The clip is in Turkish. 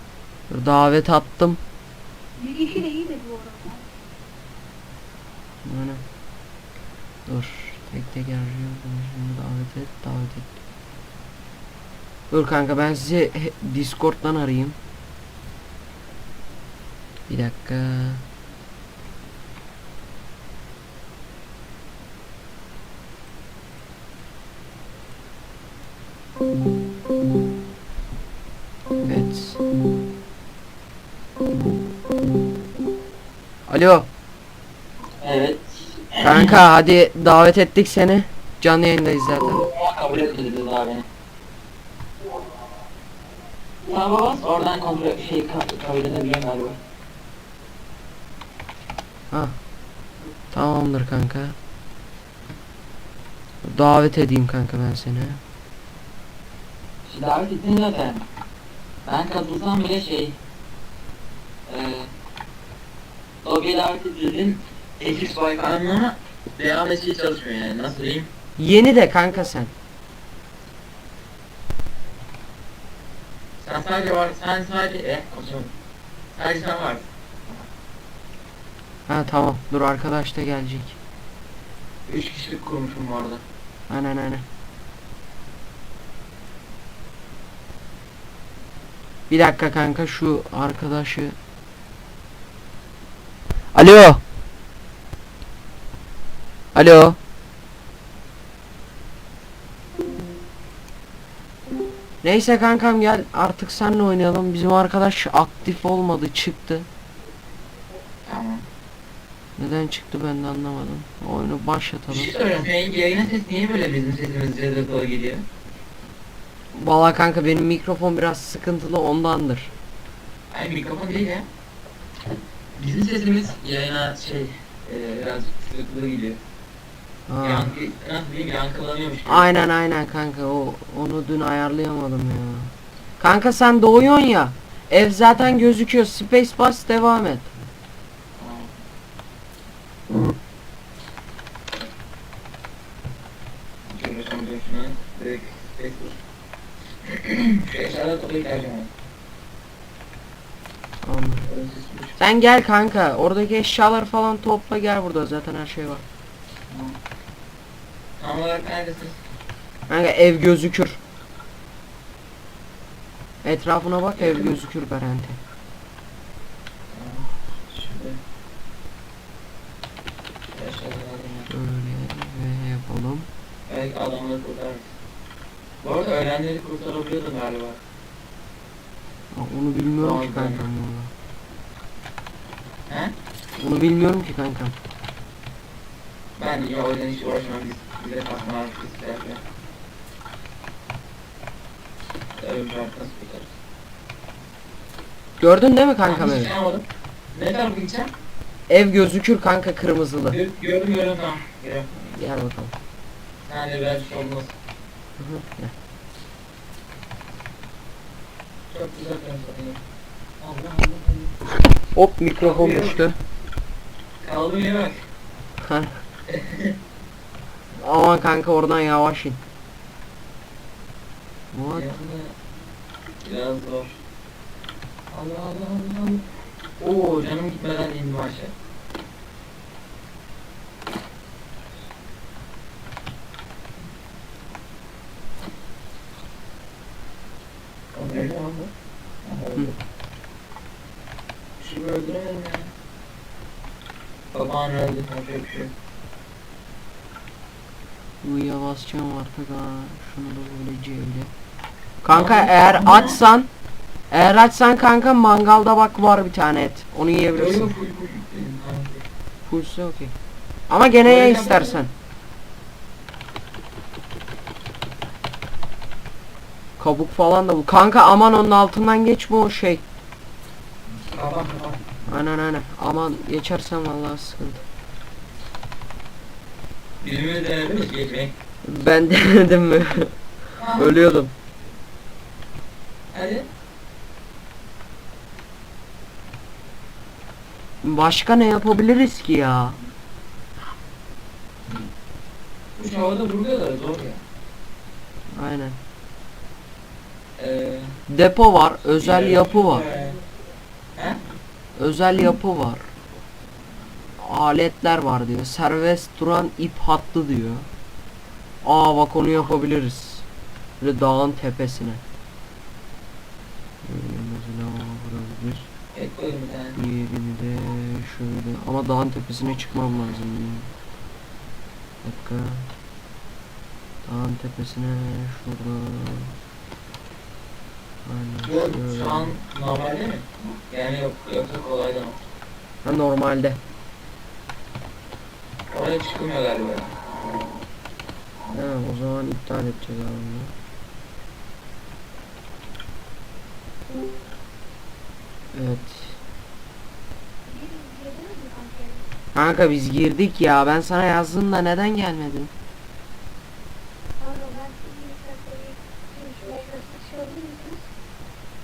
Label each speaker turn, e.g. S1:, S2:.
S1: Dur davet attım.
S2: Bir kişi de iyidir bu arada.
S1: Böyle. Dur. Tek tekerciyi şimdi davet et. Davet et. Dur kanka ben sizi he- Discord'dan arayayım. Bir dakika. Evet. Alo.
S3: Evet.
S1: Kanka hadi davet ettik seni. Canlı yayındayız zaten.
S3: Kabul etmediniz daha beni. Tamam bas oradan kontrol şey ka- kabul edebiliyorum galiba.
S1: Ha. Tamamdır kanka. Davet edeyim kanka ben seni.
S3: Şimdi davet ettin zaten. Ben katılsam bile şey eee Lobby'ye davet edildin Xbox Wi-Fi'nin ama devam etmeye çalışmıyor yani nasıl diyeyim
S1: Yeni de kanka sen.
S3: Sen sadece var sen sadece eh konuşamadım Sadece sen varsın
S1: Ha tamam dur arkadaş da gelecek.
S3: 3 kişilik kurmuşum bu arada.
S1: Aynen aynen. Bir dakika kanka şu arkadaşı. Alo. Alo. Neyse kankam gel artık senle oynayalım. Bizim arkadaş aktif olmadı çıktı.
S3: Tamam.
S1: Neden çıktı ben de anlamadım. Oyunu
S3: Bir
S1: başlatalım.
S3: şey soracağım. Senin yayına ses niye böyle bizim sesimiz cezatola gidiyor?
S1: Valla kanka benim mikrofon biraz sıkıntılı ondandır.
S3: Ay mikrofon değil ya. Bizim sesimiz yayına şey e, biraz sıkıntılı gidiyor.
S1: Ha.
S3: Yankı, nasıl diyeyim yankılanıyormuş gibi.
S1: Aynen aynen kanka o onu dün ayarlayamadım ya. Kanka sen doğuyorsun ya. Ev zaten gözüküyor. Space bas devam et.
S3: Tamam. Şöyle son bir şuna direkt Facebook. Şu eşyaları toplayıp geleceğim ama.
S1: Tamam.
S3: Öyle ses bir-
S1: Sen gel kanka. Oradaki eşyaları falan topla gel burada zaten her şey var.
S3: Tam olarak neredesin?
S1: Kanka ev gözükür. Etrafına bak ev gözükür
S3: ya.
S1: Böyle yapalım.
S3: Belki adamları kurtarırız. Bu arada öğlenleri kurtarabiliyordum galiba.
S1: Aa, Onu bilmiyorum ki kankam valla.
S3: He?
S1: Onu bilmiyorum ki kankam.
S3: Ben ya o yüzden hiç uğraşmam.
S1: Gördün değil mi kankam
S3: Ben hiç
S1: evi?
S3: anlamadım. Ne tarafa gideceğim?
S1: Ev gözükür kanka kırmızılı.
S3: Gö- Gördüm gördüm tamam. Geliyorum.
S1: Gel bakalım.
S3: De biraz olmaz.
S1: Hı hı, gel.
S3: Çok güzel konuşuyorsun. Allah Allah
S1: Hop mikrofon düştü.
S3: Kaldım yere bak.
S1: Ha. Aman kanka oradan yavaş in. What?
S3: Biraz zor. Allah Allah Allah. Oo canım gitmeden indim aşağı. Şu öldüremedim ya. Baban öldü. Yapacak bir şey yok.
S1: Basacağım artık ha. Şunu da böyle cevle. Kanka eğer açsan eğer açsan kanka mangalda bak var bir tane et. Onu yiyebilirsin. Fullse okey. Ama gene ye istersen. Kabuk falan da bu. Kanka aman onun altından geçme o şey. Aynen aynen. Aman geçersen vallahi sıkıntı.
S3: Birimiz denedi mi geçmek?
S1: Ben denedim mi? Ölüyordum.
S3: Hadi.
S1: Başka ne yapabiliriz ki ya?
S3: Bu havada vuruyorlar zor ya.
S1: Aynen.
S3: Ee,
S1: Depo var, özel yapı var.
S3: Ee, He?
S1: Özel yapı var. Aletler var diyor. Serbest duran ip hattı diyor. Aa bak onu yapabiliriz. Böyle dağın tepesine. Böyle mesela vurabilir. Diğerini de şöyle. Ama dağın tepesine çıkmam lazım. Bir dakika. Dağın tepesine şurada. Aynen şöyle.
S3: şu an normalde mi? Yani yok, yoksa kolaydan mı?
S1: Ha, normalde.
S3: Oraya çıkmıyor galiba.
S1: Ha, o zaman iptal edeceğiz abi bunu. Evet. Kanka biz girdik ya. Ben sana yazdım da neden gelmedin?